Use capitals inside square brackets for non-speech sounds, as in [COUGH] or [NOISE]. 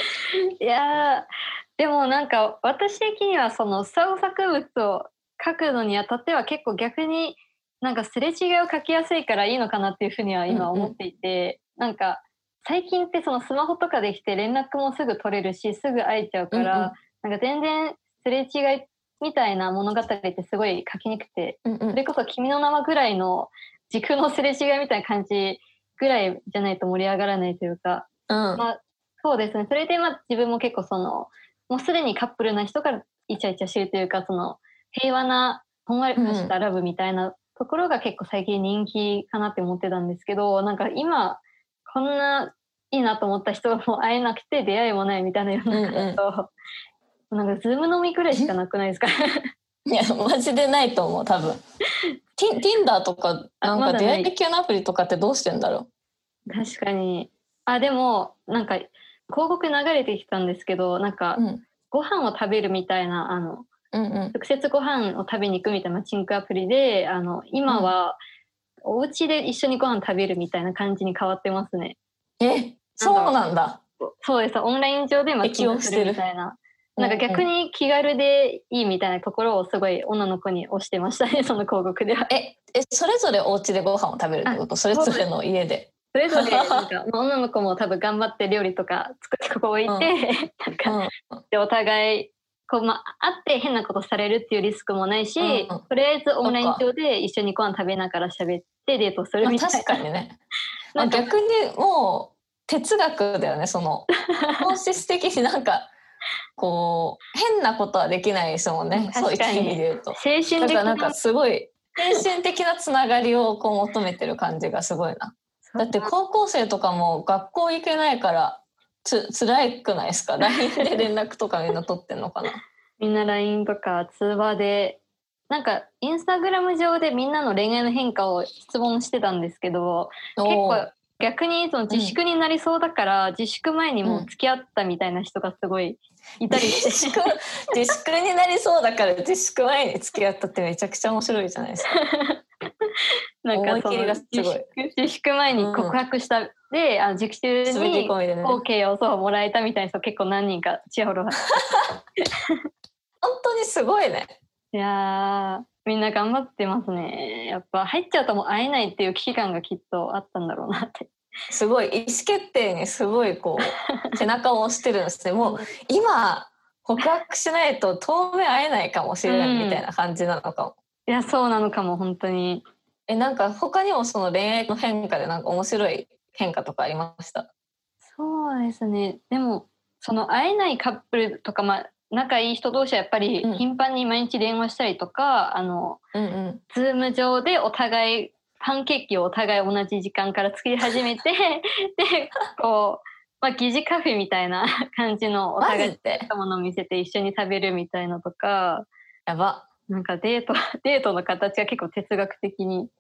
いや [LAUGHS] でもなんか私的にはその創作物を書くのにあたっては結構逆になんかすれ違いを書きやすいからいいのかなっていうふうには今思っていて、うんうん、なんか最近ってそのスマホとかできて連絡もすぐ取れるしすぐ会えちゃうから、うんうん、なんか全然すれ違いみたいな物語ってすごい書きにくくて、うんうん、それこそ「君の名は」ぐらいの時空のすれ違いみたいな感じぐらいじゃないと盛り上がらないというか、うん、まあ、そうですね。それでまあ自分も結構そのもうすでにカップルな人からイチャイチャしてるというかその平和なほんわりとしたラブみたいなところが結構最近人気かなって思ってたんですけどなんか今こんないいなと思った人も会えなくて出会いもないみたいな世の中だと、うんうん、なんかズーム飲みくらいしかなくないですか？いやマジでないと思う多分。[LAUGHS] ティ Tinder とかなんか出会い系のアプリとかってどうしてんだろう？確かに。あでもなんか広告流れてきたんですけどなんか、うん、ご飯を食べるみたいなあの、うんうん、直接ご飯を食べに行くみたいなマッチングアプリであの今は、お家で一緒にご飯食べるみたいな感じに変わってますね。えそうなんだ。そうですオンライン上でマッチングするみたいな。なんか逆に気軽でいいみたいなところをすごい女の子に押してましたね [LAUGHS] その広告では。ええそれぞれお家でご飯を食べるってこと？それぞれの家で。そ [LAUGHS] れぞれなんか女の子も多分頑張って料理とか作ってここ置いて、うん、[LAUGHS] なんか、うん、でお互いこう、まあ、会って変なことされるっていうリスクもないし、うん、とりあえずオンライン上で一緒にご飯食べながら喋ってデートするみたいな。まあ、確かにね。[LAUGHS] まあ、逆にもう哲学だよねその本質的になんかこう変なことはできないですもんねそういう意味で言うと。精神的なんかすごい精神的なつながりをこう求めてる感じがすごいな。だって高校生とかも学校行けないからつ辛いくないですか？[LAUGHS] LINE で連絡とかみんな取ってんのかな？みんな LINE とか通話でなんかインスタグラム上でみんなの恋愛の変化を質問してたんですけど結構逆にその自粛になりそうだから、うん、自粛前にも付き合ったみたいな人がすごいいたりして、自粛？[LAUGHS] 自粛になりそうだから自粛前に付き合ったってめちゃくちゃ面白いじゃないですか。[LAUGHS] なんかその自粛自粛前に告白した、うん、であの自粛に OK をそうもらえたみたいな人結構何人かちやほろ本当にすごいね。いやみんな頑張ってますね。やっぱ入っちゃうともう会えないっていう危機感がきっとあったんだろうなって。すごい意思決定にすごいこう [LAUGHS] 背中を押してるんですね。もう今告白しないと当面会えないかもしれないみたいな感じなのかも。うん、いやそうなのかも本当に。えなんか他にもその恋愛の変化でなんか面白い変化とかありました？そうですね。でもその会えないカップルとか、まあ、仲いい人同士はやっぱり頻繁に毎日電話したりとか、うん、あの、うんうん、ズーム上でお互いパンケーキをお互い同じ時間から作り始めて [LAUGHS] でこう、まあ、疑似カフェみたいな [LAUGHS] 感じのお互いたものを見せて一緒に食べるみたいなとかやば。なんかデート [LAUGHS] デートの形が結構哲学的に